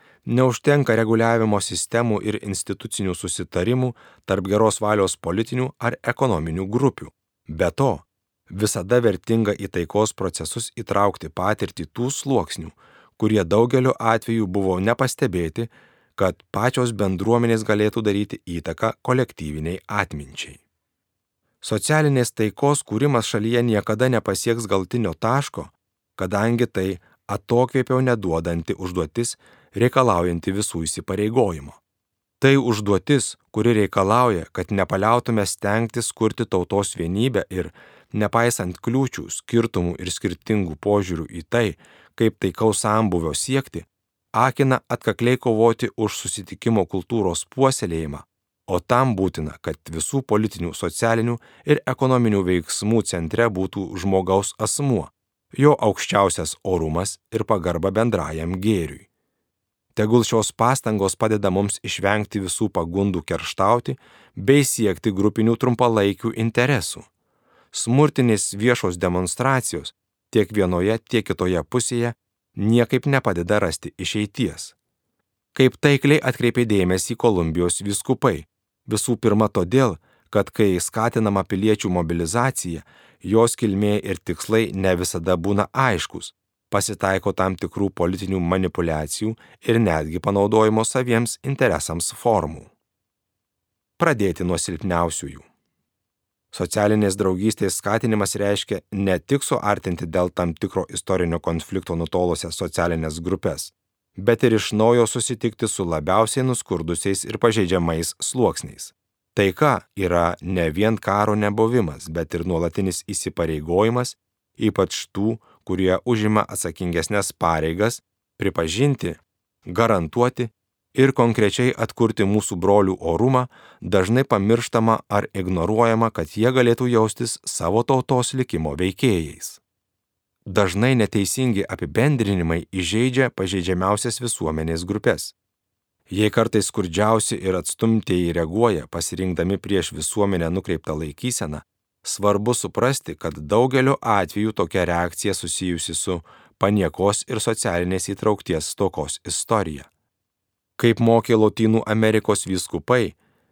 Neužtenka reguliavimo sistemų ir institucinių susitarimų tarp geros valios politinių ar ekonominių grupių. Be to, visada vertinga į taikos procesus įtraukti patirtį tų sluoksnių, kurie daugeliu atveju buvo nepastebėti, kad pačios bendruomenės galėtų daryti įtaką kolektyviniai atminčiai. Socialinės taikos kūrimas šalyje niekada nepasieks galtinio taško, kadangi tai atokvėpio neduodanti užduotis reikalaujanti visų įsipareigojimo. Tai užduotis, kuri reikalauja, kad nepaliautume stengtis kurti tautos vienybę ir, nepaisant kliūčių, skirtumų ir skirtingų požiūrių į tai, kaip taikaus sambuvio siekti, akina atkakliai kovoti už susitikimo kultūros puoselėjimą, o tam būtina, kad visų politinių, socialinių ir ekonominių veiksmų centre būtų žmogaus asmuo, jo aukščiausias orumas ir pagarba bendrajam gėriui. Tegul šios pastangos padeda mums išvengti visų pagundų kerštauti bei siekti grupinių trumpalaikių interesų. Smurtinės viešos demonstracijos tiek vienoje, tiek kitoje pusėje niekaip nepadeda rasti išeities. Kaip taikliai atkreipė dėmesį Kolumbijos viskupai, Visų pirma todėl, kad kai skatinama piliečių mobilizacija, jos kilmė ir tikslai ne visada būna aiškus, pasitaiko tam tikrų politinių manipulacijų ir netgi panaudojimo saviems interesams formų. Pradėti nuo silpniausiųjų. Socialinės draugystės skatinimas reiškia ne tik suartinti dėl tam tikro istorinio konflikto nutolusias socialinės grupės, bet ir iš naujo susitikti su labiausiai nuskurdusiais ir pažeidžiamais sluoksniais. Taika yra ne vien karo nebuvimas, bet ir nuolatinis įsipareigojimas, ypač tų, kurie užima atsakingesnės pareigas, pripažinti, garantuoti ir konkrečiai atkurti mūsų brolių orumą, dažnai pamirštama ar ignoruojama, kad jie galėtų jaustis savo tautos likimo veikėjais. Dažnai neteisingi apibendrinimai įžeidžia pažeidžiamiausias visuomenės grupės. Jei kartais skurdžiausi ir atstumtieji reaguoja pasirinkdami prieš visuomenę nukreiptą laikyseną, svarbu suprasti, kad daugeliu atveju tokia reakcija susijusi su paniekos ir socialinės įtraukties stokos istorija. Kaip mokė Lotynų Amerikos vyskupai,